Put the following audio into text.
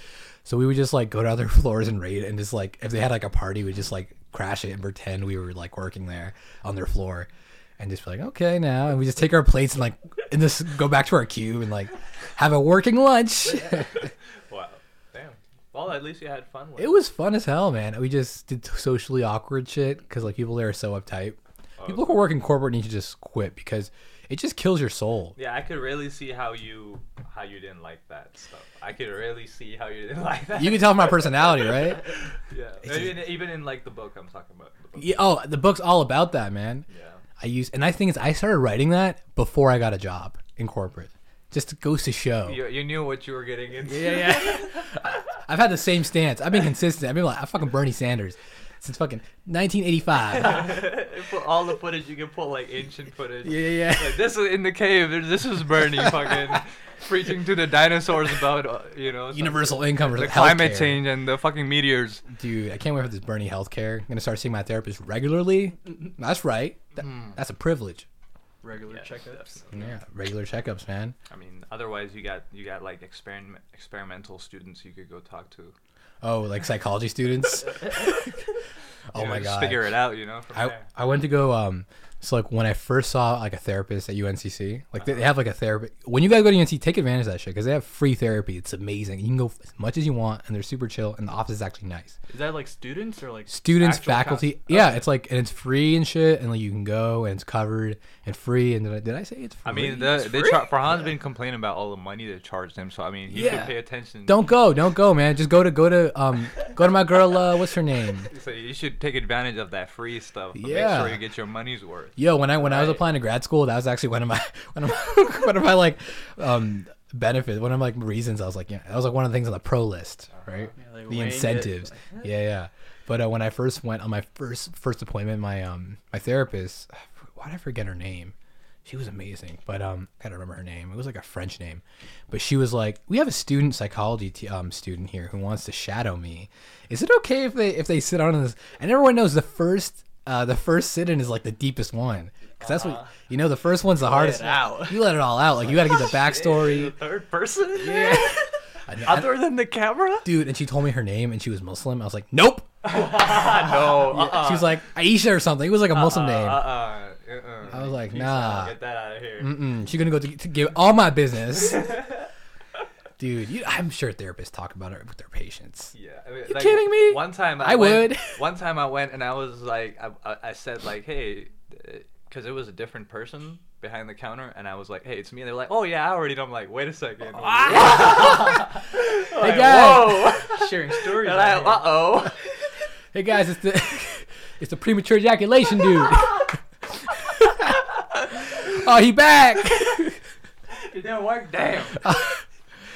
So we would just like go to other floors and raid and just like if they had like a party, we'd just like crash it and pretend we were like working there on their floor and just be like, okay, now, and we just take our plates and like, and just go back to our cube and like, have a working lunch. Wow. Damn. Well, at least you had fun with it was fun as hell, man. We just did socially awkward shit because like people there are so uptight. Oh, people who work in corporate need to just quit because it just kills your soul. Yeah, I could really see how you how you didn't like that stuff. I could really see how you didn't like that. You can tell from my personality, right? yeah, It's even, even in like the book I'm talking about. The book. Yeah, oh, the book's all about that, man. Yeah. I use, and I think it's I started writing that before I got a job in corporate. Just goes to show. You, you knew what you were getting into. Yeah, yeah. I've had the same stance. I've been consistent. I've been like, I fucking Bernie Sanders since fucking 1985. Put all the footage you can pull, like ancient footage. yeah, yeah, yeah. Like, this is in the cave. This is Bernie fucking preaching to the dinosaurs about uh, you know some- Universal income or the healthcare. climate change and the fucking meteors. Dude, I can't wait for this Bernie healthcare. I'm gonna start seeing my therapist regularly. That's right. That, Hmm. That's a privilege. regular Yeah, checkups. Yeah, regular checkups, man. I mean, otherwise you got you got like experiment experimental students you could go talk to. Oh, like psychology students. oh You know, my just god. Figure it out, you know. From I, there. I went to go um so like when I first saw like a therapist at UNCC like they, they have like a therapist when you guys go to UNC take advantage of that shit because they have free therapy it's amazing you can go as much as you want and they're super chill and the office is actually nice Is that like students or like students actual faculty cons- yeah it's like and it's free and shit and like you can go and it's covered and free and did I, did I say it's free I mean, the, they char- Farhan's been complaining about all the money they charged him, so I mean, he Yeah. should pay attention. don't go don't go man just go to go to um go to my girl uh what's her name So you should take advantage of that free stuff. But Make Yeah. sure you get your money's worth. Yo, when I when I was Right. applying to grad school, that was actually one of my one of my, one of my like um benefits, one of my like, reasons. I was like, yeah, that was like one of the things on the pro list, right? Yeah, like the weighing it. incentives, yeah, yeah. But uh, when I first went on my first first appointment, my um my therapist, why did I forget her name? She was amazing, but um I gotta remember her name. It was like a French name, but she was like, we have a student psychology t- um student here who wants to shadow me. Is it okay if they if they sit on this? And everyone knows the first uh, the first sit-in is like the deepest one because that's what Uh-huh. you know. The first one's the hardest. out. You let it all out. Oh, Like you got to get the backstory. Third person? I- I- Other than the camera? dude, and she told me her name, and she was Muslim. I was like, nope. no. She was like Aisha or something. It was like a Muslim name. Uh-uh. Uh-uh. I was like, nah. Get that out of here. Mm-mm, she's gonna go to, to give all my business. Dude, you, I'm sure therapists talk about it with their patients. Yeah, I mean, like, kidding me? One time I, I went- would. One time I went and I was like, I, I, I said like, hey, because it was a different person behind the counter, and I was like, hey, it's me. And they were like, oh yeah, I already know. I'm like, wait a second. Hey guys, sharing stories. and out I, here. uh oh. hey guys, it's the it's the premature ejaculation, dude. oh, he back. It didn't work. Damn.